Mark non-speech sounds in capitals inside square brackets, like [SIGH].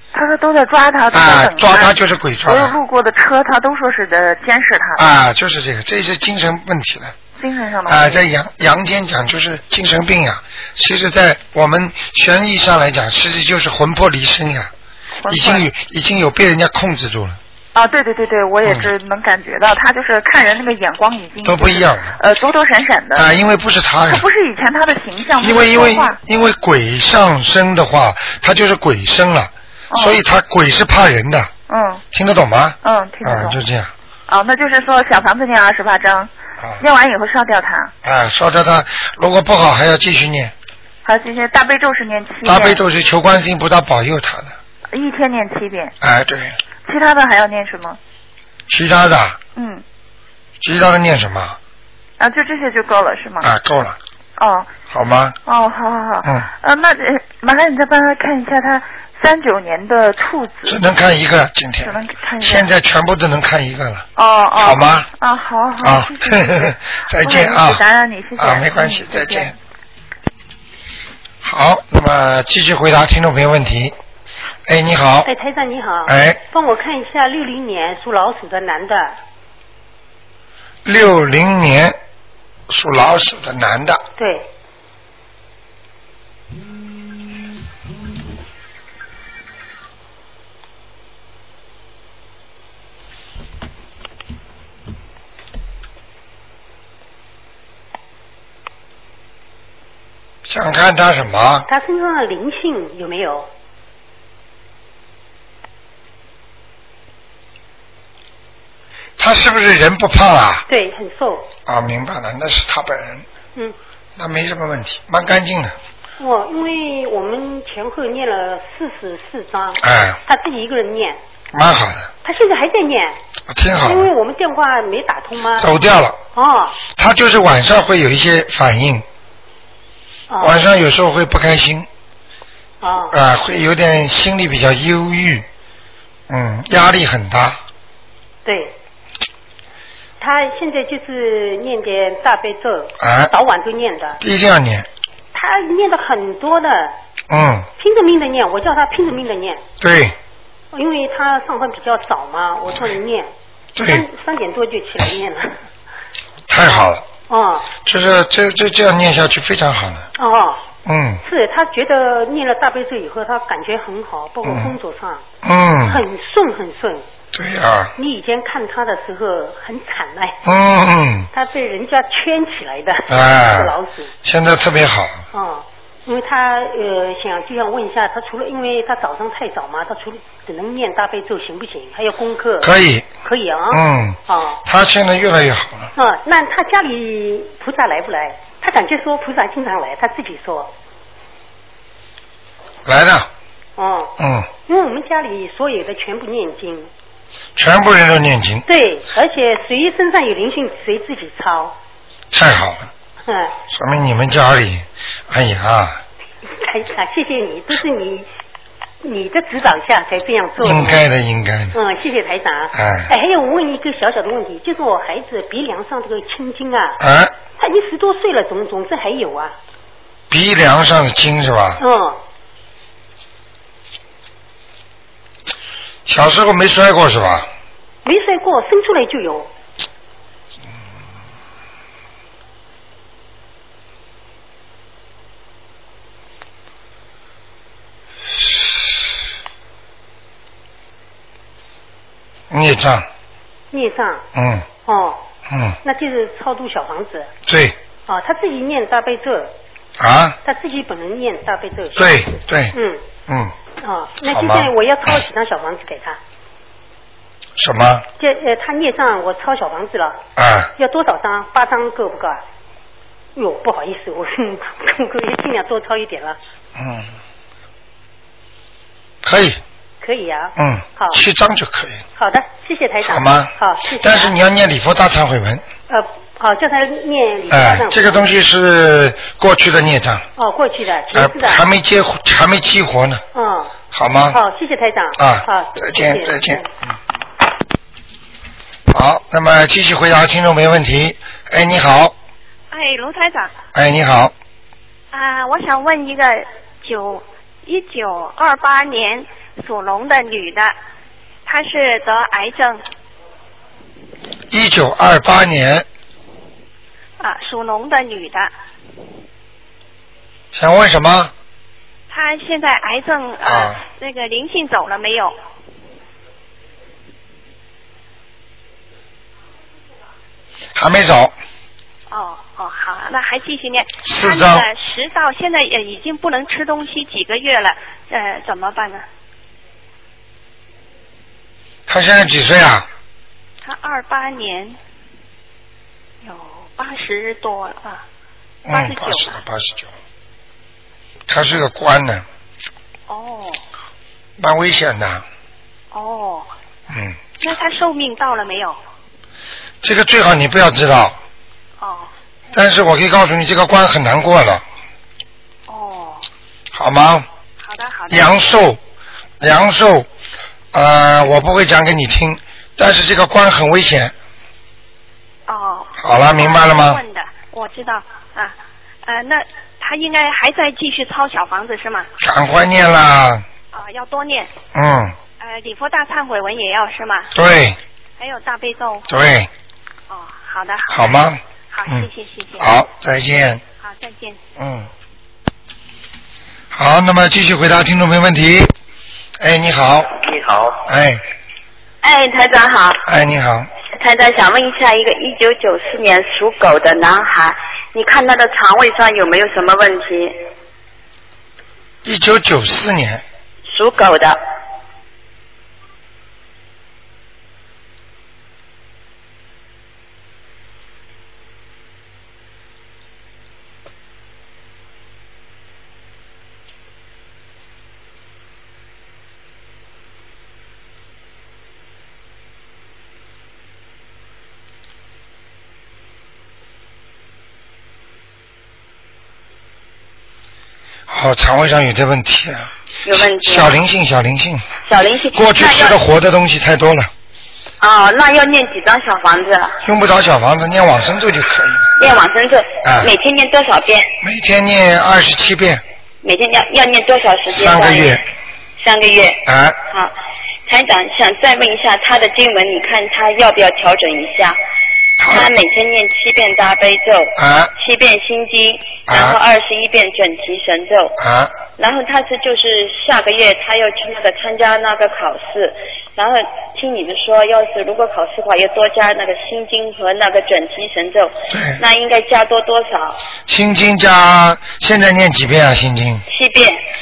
他说都在抓他，都啊在，等抓他就是鬼抓所有的，路过的车，他都说是的监视他，啊，就是这个，这是精神问题了，精神上的问啊，题在阳阳间讲就是精神病呀、其实，在我们玄义上来讲，实际就是魂魄离身呀、魂已魄经有已经有被人家控制住了，啊，对对对对，我也是能感觉到，他就是看人那个眼光已经嗯都不一样就了是呃，躲躲闪闪的。啊，因为不是他他呀不。是以前他的形象，因不为是因为说话因为鬼上身的话，他就是鬼身了，哦所以他鬼是怕人的，嗯听得懂吗？嗯，听得啊，就懂。这样。哦，那就是说小房子念二十八章，啊念完以后烧掉它，啊，烧掉它，如果不好还要继续念。还有这些大悲咒是念七遍，大悲咒是求观世音菩萨保佑他的。一天念七遍，哎，对，其他的还要念什么？其他的啊，嗯，其他的念什么？啊，就这些就够了是吗？啊，够了，哦好吗？哦，好好好。嗯呃，那呃麻烦你再帮他看一下他三九年的兔子。只能看一个，今天只能看一个现在全部都能看一个了。哦哦。好吗啊，好好。啊谢谢谢谢 [LAUGHS] 再见啊不好意思打扰你，谢谢。啊，没关系嗯，再见。好，那么继续回答听众朋友问题。哎，你好，哎，台长你好。哎。帮我看一下六零年属老鼠的男的，六零年属老鼠的男的，对，想看他什么？他身上的灵性有没有？他是不是人不胖啊？对，很瘦。啊，明白了，那是他本人，嗯，那没什么问题，蛮干净的。我因为我们前后念了四十四章，哎，他自己一个人念，蛮好的，他现在还在念，挺好因为的。我们电话没打通吗？啊走掉了，哦，他就是晚上会有一些反应，哦晚上有时候会不开心，哦啊、，会有点心里比较忧郁，嗯，压力很大，对。他现在就是念点大悲咒，哎早晚都念的。一定要念，他念的很多的，嗯，拼着命的念，我叫他拼着命的念，对哦因为他上班比较早嘛，我说你念，对，三三点多就起来念了。太好了，哦这是这这这样念下去非常好的，哦，嗯是他觉得念了大悲咒以后，他感觉很好，包括嗯工作上、嗯，很顺很顺。对呀、你以前看他的时候很惨哎，嗯嗯，他被人家圈起来的，哎是老鼠。现在特别好，哦，因为他呃想就想问一下，他除了因为他早上太早嘛，他除了只能念大悲咒行不行？还有功课。可以。可以啊。嗯哦。他现在越来越好了，啊，那他家里菩萨来不来？他感觉说菩萨经常来，他自己说。来的，哦，嗯，因为我们家里所有的全部念经，全部人都念经，对，而且谁身上有灵性谁自己抄，太好了，嗯，说明你们家里，哎呀，台长，哎谢谢你，都是你你的指导下才这样做。应该的应该的，嗯，谢谢台长。哎还有我问你一个小小的问题，就是我孩子鼻梁上这个青筋啊，啊，他已经十多岁了，总总之还有啊。鼻梁上的筋是吧？嗯，小时候没摔过是吧？没摔过，生出来就有。孽障，孽障嗯哦，嗯，那就是超度小房子对啊，他自己念大悲咒，啊，他自己本人念大悲咒。对对，嗯，嗯，哦，那好现吗在我要抄几张小房子给他？什么这呃，他孽障我抄小房子了，啊？要多少张？八张够不够啊？哟，不好意思，我 [LAUGHS] 我也尽量多抄一点了，嗯，可以，可以啊。嗯好，七张就可以了，好的，谢谢台长。好吗？好，谢谢啊。但是你要念礼佛大忏悔文，呃，好，叫他念礼佛大哎忏悔文，这个东西是过去的孽障，哦，过去的，前呃世的。，还没接还没激活呢，嗯。好吗？好，谢谢台长。啊好，再见谢谢再见。嗯好，那么继续回答听众没问题。哎，你好，哎，卢台长哎，你好，啊、我想问一个九一九二八年属龙的女的，她是得癌症一九二八年，啊、属龙的女的，想问什么？她现在癌症呃、啊那个灵性走了没有？还没走，哦哦，好，那还继续念。四她张那个食道现在也已经不能吃东西几个月了，呃，怎么办呢？他现在几岁啊？她二八年有八十多了啊吧？嗯，八十九八十八十九，他是个官呢，哦蛮危险的。哦，嗯，那她寿命到了没有？这个最好你不要知道。哦但是我可以告诉你，这个官很难过了，哦，好吗？好的好的。阳寿，阳寿，呃，我不会讲给你听，但是这个官很危险。哦。好了明白了吗问的，我知道啊，呃，那她应该还在继续抄小房子是吗？赶快念啦，啊、要多念，嗯，呃，礼佛大忏悔文也要是吗？对还有大悲咒。对，哦，好的好好？的。吗？好，嗯谢谢谢谢。好，再见，好，再见。嗯。好，那么继续回答听众朋友问题。哎，你好，你好，哎，哎，台长好，哎，你好，台长想问一下，一个一九九四年属狗的男孩，你看他的肠胃上有没有什么问题？一九九四年，属狗的，哦，肠胃上有点问题啊，有问题啊小灵性，小灵性，小灵性。过去那吃要的活的东西太多了，哦，那要念几张小房子？用不着小房子，念往生咒就可以了，念往生咒，啊每天念多少遍？每天念二十七遍，每天要要念多少时间？三个月，三个月。啊，好，台长想再问一下他的经文，你看他要不要调整一下？他每天念七遍大悲咒，啊七遍心经，然后二十一遍准提神咒，啊然后他是就是下个月他要去那个参加那个考试，然后听你们说，要是如果考试的话，要多加那个心经和那个准提神咒，那应该加多多少？心经加现在念几遍啊？心经七遍